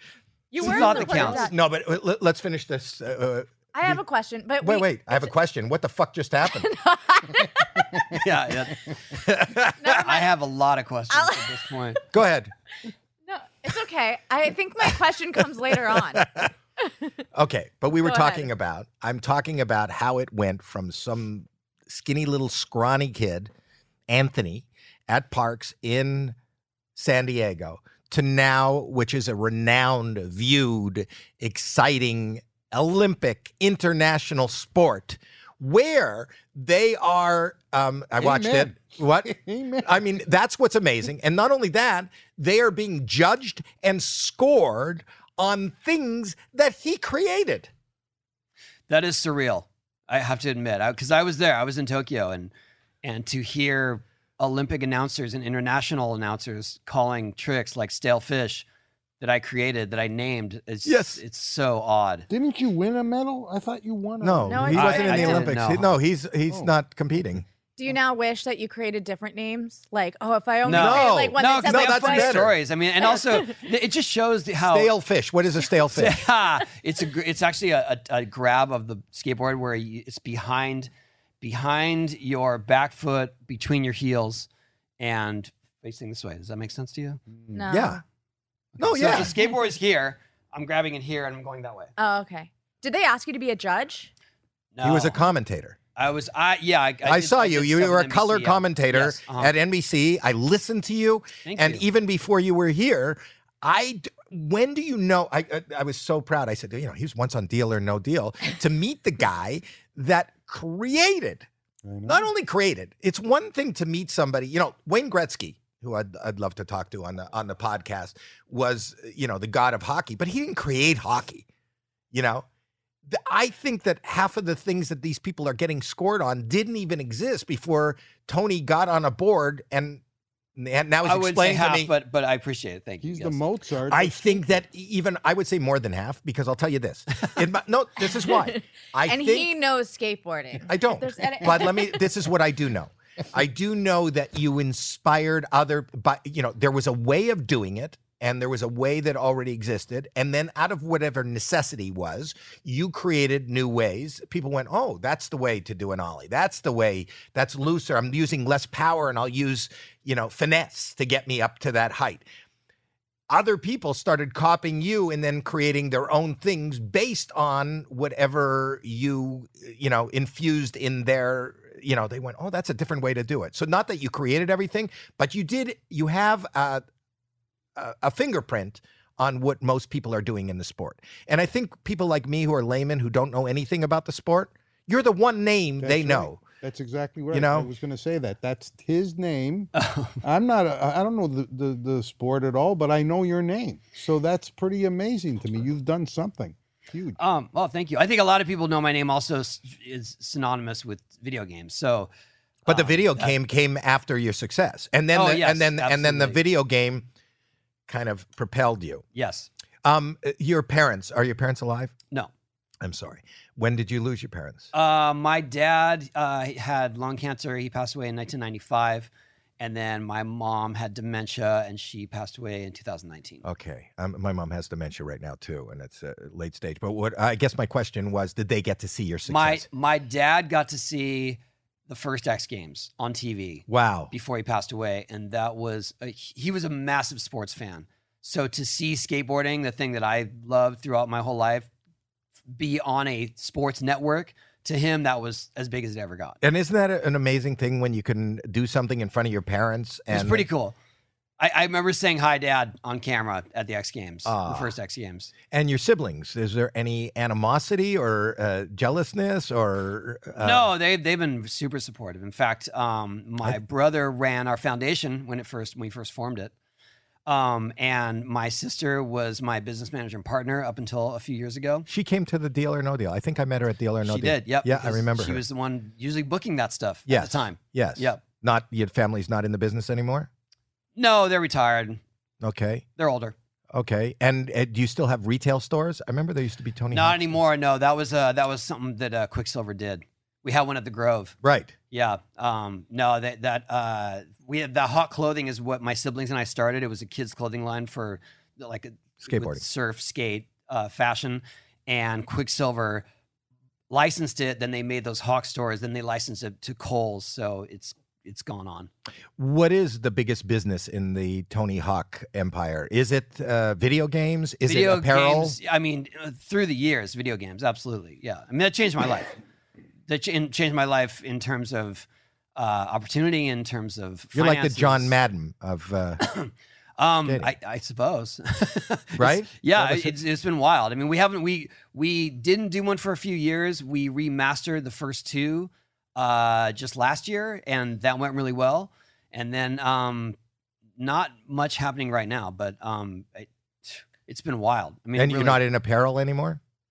This were is not the the one counts. that- no, but uh, let- let's finish this. Uh, I have a question, but wait, we- wait. I have a question. What the fuck just happened? yeah, yeah. I have a lot of questions at this point. Go ahead. No, it's okay. I think my question comes later on. Okay, but we were Go ahead. talking about. I'm talking about how it went from some skinny little scrawny kid, Anthony, at Parks in San Diego, to now, which is a renowned, viewed, exciting Olympic international sport, where they are. Um, I watched it. Amen. What? I mean, that's what's amazing. And not only that, they are being judged and scored on things that he created. That is surreal. I have to admit, because I, was there. I was in Tokyo, and and to hear Olympic announcers and international announcers calling tricks like stale fish that I created, that I named. It's, Yes. it's so odd. Didn't you win a medal? I thought you won. A No, No, I he didn't. wasn't I in the didn't Olympics. know. He- no, he's he's Oh. not competing. Do you now wish that you created different names? Like, oh, if I only No. created like one no, that said because no, like, they that's have white- funny better. stories. I mean, and also th- it just shows the- how Stale fish. What is a stale fish? Yeah, it's a gr- it's actually a, a, a grab of the skateboard where you, it's behind behind your back foot between your heels and facing this way. Does that make sense to you? No. yeah. No, So yeah. if the skateboard is here, I'm grabbing it here and I'm going that way. Oh, okay. Did they ask you to be a judge? No, He was a commentator. I was I yeah. I, I, did- saw did you. You stuff were a with NBC, color yeah. commentator Yes, uh-huh. at NBC. I listened to you, Thank and you. even before you were here, I. d- When do you know? I, I I was so proud. I said, you know, he was once on Deal or No Deal to meet the guy that created not Mm. only created. It's one thing to meet somebody, you know, Wayne Gretzky, who I'd, I'd love to talk to on the on the podcast, was you know the god of hockey, but he didn't create hockey. You know, The- I think that half of the things that these people are getting scored on didn't even exist before Tony got on a board and and now I he's wouldn't say explaining to half, me. but but I appreciate it. Thank you. He's yes. the Mozart. I think that e, even I would say more than half because I'll tell you this. It, mi- no, this is why. I and think he knows skateboarding. I don't. there's any- but let me. This is what I do know. I do know that you inspired other, but you know there was a way of doing it, and there was a way that already existed. And then, out of whatever necessity was, you created new ways. People went, "Oh, that's the way to do an ollie. That's the way. That's looser. I'm using less power, and I'll use you know finesse to get me up to that height." Other people started copying you and then creating their own things based on whatever you you know infused in their you know they went oh that's a different way to do it so not that you created everything but you did you have uh, a, a fingerprint on what most people are doing in the sport. And I think people like me who are laymen who don't know anything about the sport, you're the one name That's they right. know. That's exactly right. I know? was going to say that. That's his name. Oh. I'm not. A, I don't know the, the the sport at all, but I know your name. So that's pretty amazing to me. You've done something huge. Um, well, thank you. I think a lot of people know my name also s- is synonymous with video games. So, But the um, video that- game came after your success. And then Oh, the, yes, and then and then the absolutely. video game kind of propelled you. yes, Um your parents, are your parents alive? no. I'm sorry. When did you lose your parents? Uh, my dad uh, had lung cancer. He passed away in 1995, and then my mom had dementia, and she passed away in 2019. Okay. Um, my mom has dementia right now too and it's a late stage. But what I guess my question was did they get to see your success? my my dad got to see the first X Games on TV wow. before he passed away, and that was a, he was a massive sports fan. So to see skateboarding, the thing that I loved throughout my whole life, be on a sports network to him that was as big as it ever got. And isn't that a- an amazing thing when you can do something in front of your parents? It And was pretty cool. I, I remember saying hi, Dad, on camera at the X Games, Ah. the first X Games. And your siblings? Is there any animosity or uh, jealousness or? Uh, no, they they've been super supportive. In fact, um, my brother ran our foundation when it first when we first formed it, um, and my sister was my business manager and partner up until a few years ago. She came to the Deal or No Deal. I think I met her at Deal or Oh, No she Deal. did, yep. Yeah, I because remember She her. was the one usually booking that stuff at Yes. the time. yes. Yep. Not your family's not in the business anymore. No, they're retired. Okay. They're older. Okay. And uh, do you still have retail stores? I remember there used to be Tony. Not Hawk's. anymore. No, that was uh, that was something that uh, Quicksilver did. We had one at the Grove. Right. Yeah. Um, no, that that uh, we had the hot clothing is what my siblings and I started. It was a kids' clothing line for like a, Skateboarding. with surf, skate, uh, fashion, and Quicksilver licensed it. Then they made those Hawk stores. Then they licensed it to Kohl's. So it's it's gone on. What is the biggest business in the Tony Hawk empire? Is it uh, video games? Is it apparel? games. I mean, uh, through the years, video games. Absolutely. Yeah. I mean, that changed my life. That ch- changed my life in terms of uh, opportunity, in terms of You're like the John finances. Madden of. Uh, Um, Kidding. I, I suppose. Right? It's- yeah, That was it. it's, it's been wild. I mean, we haven't we we didn't do one for a few years. We remastered the first two uh, just last year, and that went really well. And then um, not much happening right now, but um, it, it's been wild. I mean, and really- you're not in apparel anymore.